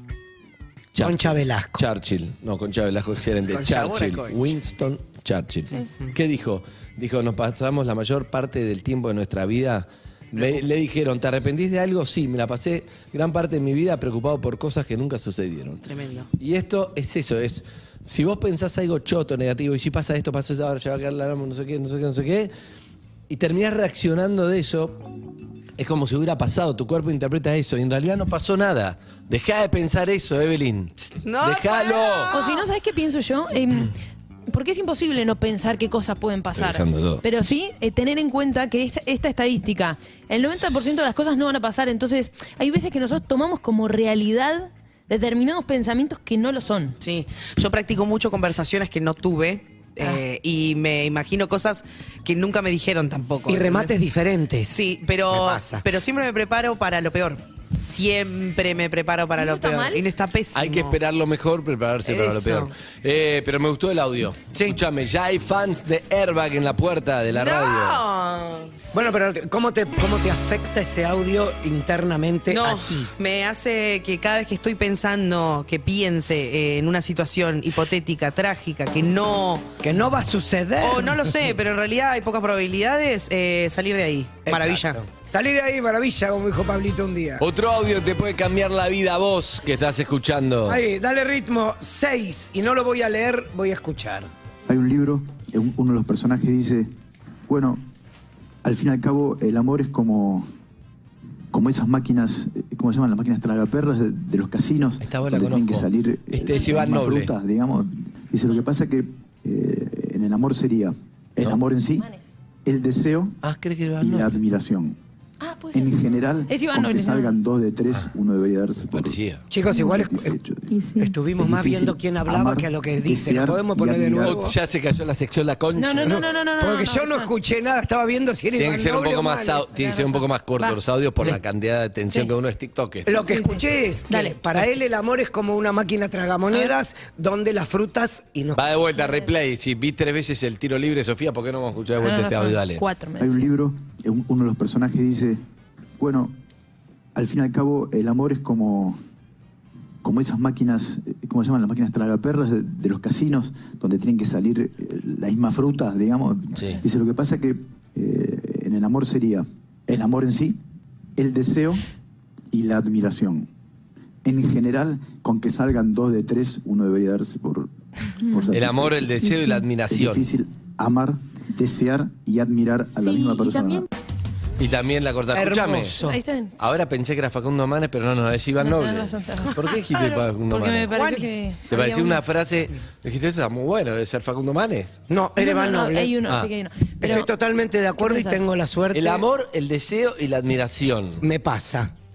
Char- Concha Velasco. Churchill, no, con Chávez Velasco, excelente. Con sabor a Churchill, concha. Winston Churchill. ¿Qué dijo? Dijo, nos pasamos la mayor parte del tiempo de nuestra vida. Me- le dijeron, ¿te arrepentís de algo? Sí, me la pasé gran parte de mi vida preocupado por cosas que nunca sucedieron. Tremendo. Y esto es eso, es. Si vos pensás algo choto, negativo, y si pasa esto, pasa eso, ahora ya va a quedar la no sé qué, no sé qué, no sé qué, y terminás reaccionando de eso, es como si hubiera pasado, tu cuerpo interpreta eso, y en realidad no pasó nada. Dejá de pensar eso, Evelyn. No, ¡Déjalo! O si no, ¿sabes qué pienso yo? Em, porque es imposible no pensar qué cosas pueden pasar. Estoy dejando todo. Pero sí eh, tener en cuenta que esta, esta estadística, el 90% de las cosas no van a pasar. Entonces, hay veces que nosotros tomamos como realidad determinados pensamientos que no lo son. Sí, yo practico mucho conversaciones que no tuve Ah. eh, y me imagino cosas que nunca me dijeron tampoco. Y ¿entendés? remates diferentes. Sí, pero, Me pasa. pero siempre me preparo para lo peor. Siempre me preparo para ¿Y eso lo está peor. mal? Y no está pésimo. Hay que esperar lo mejor, prepararse para lo Eso. peor. Eh, pero me gustó el audio. Escúchame, ya hay fans de Airbag en la puerta de la radio. ¡No! Bueno, pero ¿cómo te, ¿cómo te afecta ese audio internamente a No, ti? me hace que cada vez que estoy pensando, que piense eh, en una situación hipotética, trágica, que no... Que no va a suceder. O no lo sé, pero en realidad hay pocas probabilidades eh, salir de ahí. Exacto. Maravilla. Salir de ahí, maravilla, como dijo Pablito un día. Otro audio te puede cambiar la vida a vos que estás Oh. escuchando. Ahí, dale ritmo, 6. Y no lo voy a leer, voy a escuchar. Hay un libro, eh, un- uno de los personajes dice, bueno, al fin y al cabo el amor es como, como esas máquinas, eh, ¿cómo se llaman? Las máquinas tragaperras de, de los casinos. Esta vos la donde tienen que conozco. salir eh, Este es la Iván misma Noble. fruta, digamos. Dice, lo que pasa que eh, en el amor sería el amor en sí, el deseo Ah, ¿crees que lo y la admiración. Ah, pues. En general, Es Iván con que Noble, salgan dos de tres, uno debería darse por... Ah. Parecía. Chicos, igual es- satisfecho. estuvimos Es más difícil viendo quién hablaba amar, que a lo que dice. ¿Lo desear podemos y poner de admirar. nuevo? Ya se cayó la sección la concha. No, no, no, no, no, no. Porque yo no eso- escuché nada, estaba viendo si era Tiene que Iván ser un Noble poco o más, Males. au- tiene que ser un poco más cortos Va. los audios por la cantidad de atención Sí. que uno es TikTok. Lo que Sí, escuché sí. es que Dale. para él el amor es como una máquina tragamonedas donde las frutas y no. Va de vuelta, replay. Si vi tres veces el tiro libre, Sofía, ¿por qué no vamos a escuchar de No, vuelta no, este no, audio? son Dale. Cuatro, me Hay un decía. libro, eh, un- uno de los personajes dice, bueno, al fin y al cabo el amor es como, como esas máquinas, eh, ¿cómo se llaman? Las máquinas tragaperras de, de los casinos, donde tienen que salir eh, la misma fruta, digamos. Sí. Dice, lo que pasa que eh, en el amor sería el amor en sí, el deseo y la admiración. En general, con que salgan dos de tres, uno debería darse por... por El amor, satisfecho. el deseo y la Es admiración. difícil amar, desear y admirar a la misma persona. Y también la corta. Escúchame. Hermoso. Ahí está. Ahora pensé que era Facundo Manes, pero no, no, es Iván No, tenés Noble. razón, tenés razón. ¿Por qué dijiste Claro, Facundo Porque me Manes? pareció que. ¿Te había pareció uno. una frase? Dijiste, eso está muy bueno de ser Facundo Manes. No, él No, Iván no, no, Noble. hay uno, Ah. así que hay uno. Estoy Pero- totalmente de acuerdo ¿Qué y pensás? tengo la suerte. El amor, el deseo y la admiración. me pasa.